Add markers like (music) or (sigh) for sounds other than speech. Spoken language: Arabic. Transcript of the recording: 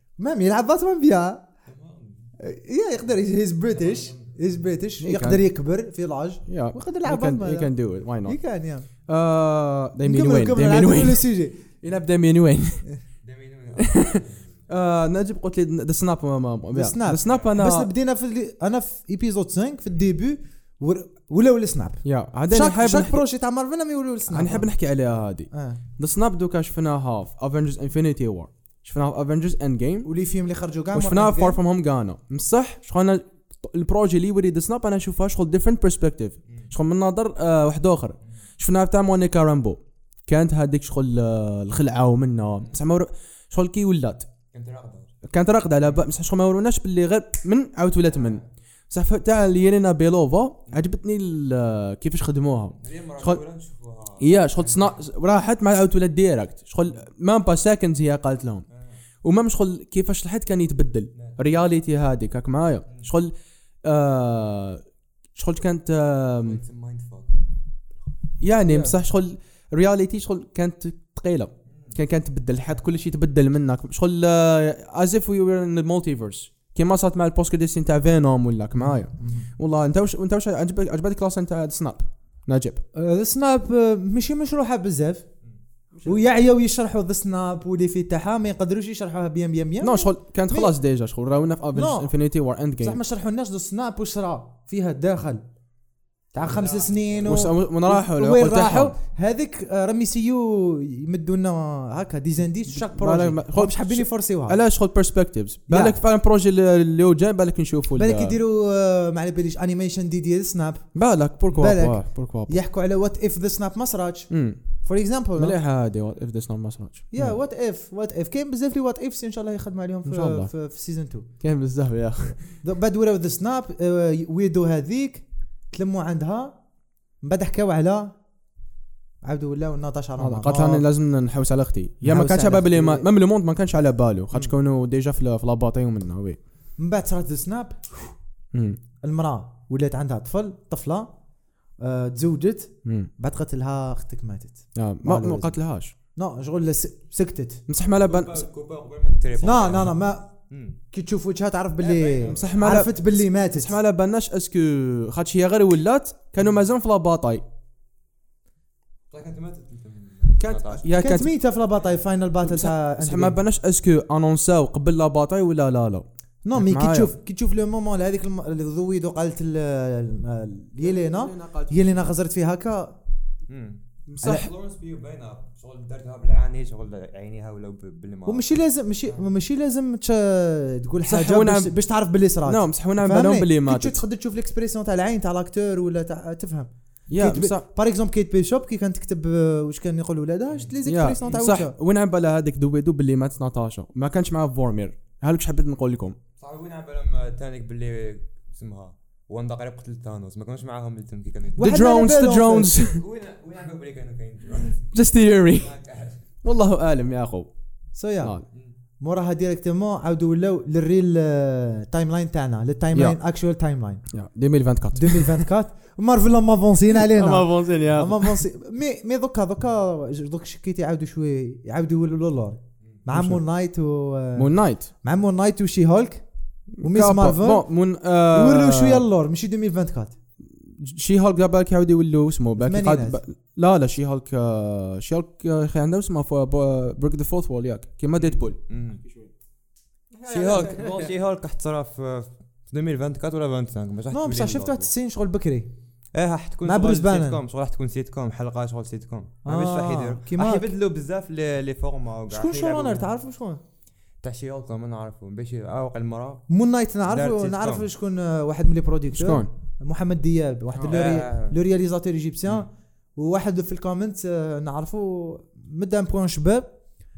مام يلعب باتمان بيها يا يقدر هيز بريتش هيز بريتش يقدر يكبر في لاج (laughs) يا ويقدر يلعب يو كان باتمان دو ات واي اي نوت كان يا دايمين وين (laughs) دايمين وين السيجي يلعب دايمين وين (laughs) (laughs) آه، نجيب قلت لي ذا سناب السناب سناب بس انا بدينا في ال- انا في ايبيزود 5 في الديبي ور- ولاو السناب يا عاد انا شاك حابب شاك نحكي- بروشي تاع مارفل ما يولوا السناب أنا نحب نحكي عليها هذه آه. ذا سناب دوكا شفناها في افنجرز انفينيتي وور شفناها في افنجرز اند جيم ولي فيلم اللي خرجوا كاع وشفناها مرة فار فروم هوم غانا بصح شغل انا البروجي اللي وري سناب انا اشوفها شغل ديفرنت برسبكتيف شغل من نظر آه واحد اخر شفناها تاع مونيكا رامبو كانت هذيك شغل آه، الخلعه ومنا بصح ما ور- شغل كي ولات كنت راقده كانت راقده على بال بصح شغل ما وروناش باللي غير من عاوت ولات من بصح ف- تاع يلينا بيلوفا عجبتني ال- آه، كيفاش خدموها اليوم راه شغل- ولا نشوفوها يا شغل صنا راحت مع عاوت ولات ديريكت شغل مام با ساكند هي قالت لهم ومام شغل كيفاش لحد كان يتبدل رياليتي هذيك هاك معايا شغل آه شغل كانت آه مايند فوك يعني بصح شغل رياليتي شغل كانت ثقيله كان كانت تبدل حيت كل شيء تبدل منك شغل آه، ازيف وي وير ان مالتيفيرس كيما صارت مع البوست كريديتس تاع فينوم ولاك معايا والله انت وش انت وش عجبك عجبتك كلاس تاع سناب نجيب ذا سناب آه، ماشي مشروحه بزاف ويعيو يشرحوا ذا سناب واللي في تاعها ما يقدروش يشرحوها بيان بيان بيان نو شغل كانت خلاص ديجا شغل راونا في لا. افنج انفينيتي وار اند بصح جيم ما شرحوا لناش ذا سناب وش راه فيها الداخل تاع خمس سنين و... من راحوا وين العقول راحوا تاعهم. هذيك آه، رمي سيو يمدوا لنا هكا ديزانديس في شاك بالك- بروجي ما- هو مش حابين يفرسيوها علاش شغل بيرسبكتيفز بالك فعلا بروجي اللي هو جاي بالك نشوفوا بالك ال- يديروا آه، ما على باليش انيميشن دي ديال سناب بالك بوركوا بالك. با، بوركوا با. يحكوا على وات اف ذا سناب ما صراتش أمم. فور اكزامبل مليحه هذه اف ذس نوت ماسراج يا وات اف وات اف كاين بزاف لي وات افس ان شاء الله يخدم عليهم إن شاء الله. في في, في سيزون 2 كاين بزاف يا اخي دو- بعد وراو ذا سناب آه، ويدو هذيك تلموا عندها من بعد حكاو على عاودوا ولاو ناتاشا رومان قالت انا لازم نحوس على اختي يا ما نحوس كانش على على بالي أختي. ما مام لو موند ما كانش على باله خاطش كونوا ديجا في ال- في لاباطي ومنها وي من بعد صارت ذا سناب أمم. المراه ولات عندها طفل طفله آه، تزوجت أمم. بعد قتلها اختك ماتت آه، ما معلومة. ما قاتلهاش نو شغل س- سكتت مسح ما على بال كوبا قبل ما تريب لا لا لا ما كي تشوف وجهها تعرف باللي بصح إيه، ما لا- عرفت باللي مسح ما ماتت على بالناش اسكو خاطش هي غير ولات كانوا مازال في لاباطي كانت ماتت انت من طيب، كانت 13. يا كانت كانت ميته في لاباطاي فاينل باتل تاع بصح ما بالناش اسكو انونساو قبل لاباطي ولا لا لا نو مي كي معايا. تشوف كي تشوف لو مومون هذيك الم- اللي ذويدو قالت ال- ال- يلينا يلينا غزرت فيها هكا صح فلورنس بيو باينه شغل دارتها بالعاني شغل عينيها ولا ب- بالماء ومشي لازم ماشي ماشي لازم تش- تقول صح، نعم، حاجه هو نعم- باش, باش تعرف باللي صرات نو مسح على بالهم فاهمني؟ باللي كي ماتت تشوف- تقدر تشوف الاكسبريسيون تاع العين تاع لاكتور ولا تاع تفهم يا كيت بي- بصح باغ اكزومبل كيت بيشوب كي كانت تكتب آه، واش كان يقول ولادها شفت لي يا زيكسبريسيون تاع وجهها صح وين على بالها هذيك دويدو باللي ماتت ناتاشا ما كانش معاه فورمير هلوك حبيت نقول لكم صح وين على بالهم تانيك باللي اسمها واندا قريب قتل ثانوس ما كانوش معاهم التم كي كانوا ذا واحد ما على درونز ذا باله درونز (laughs) وين وين على بالهم باللي كانوا كاين جاست ثيوري والله اعلم يا اخو سو يا آه. موراها ديريكتومون عاودوا ولاو للريل آه، تايم لاين تاعنا للتايم يا. لاين اكشوال تايم لاين يا 2024 2024 مارفل لما فونسين علينا افونسين يا اما بونسي مي مي دوكا دوكا دوك شكيت يعاودوا شوي يعاودوا يولوا للور مع مش- مون نايت و مون نايت مع مون نايت وشي هولك وميس كابا. مارفل بون مون آه، يولوا شويه للور ماشي 2024 شي هولك بالك يعاود يولوا اسمه بالك قاد- الثمانينات. ب- لا لا شي هولك آه، شي هولك آه، اخي عندها اسمه بريك ذا فورث وول ياك كيما ديت بول شي هولك (laughs) بون شي هولك حترا في في 2024 ولا 25 مش راح نو تولي بصح شفتها الموضوع. 90 شغل بكري ايه راح تكون مع شغل بروس بانن. سيت كوم شغل راح تكون سيت كوم حلقه شغل سيت كوم ما آه، عرفتش راح يديروا كيما- راح يبدلوا بزاف لي لي فورما وكاع شكون شو رانر تعرفوا شكون تاع شي هولك ما نعرفو باش عوق المراه مون نايت دارت نعرف سيت نعرف كوم. شكون آه، واحد من لي بروديكتور شكون محمد دياب واحد آه. لو ري- آه. لو رياليزاتور ايجيبسيان وواحد في الكومنت آه، نعرفو مد ان بوان شباب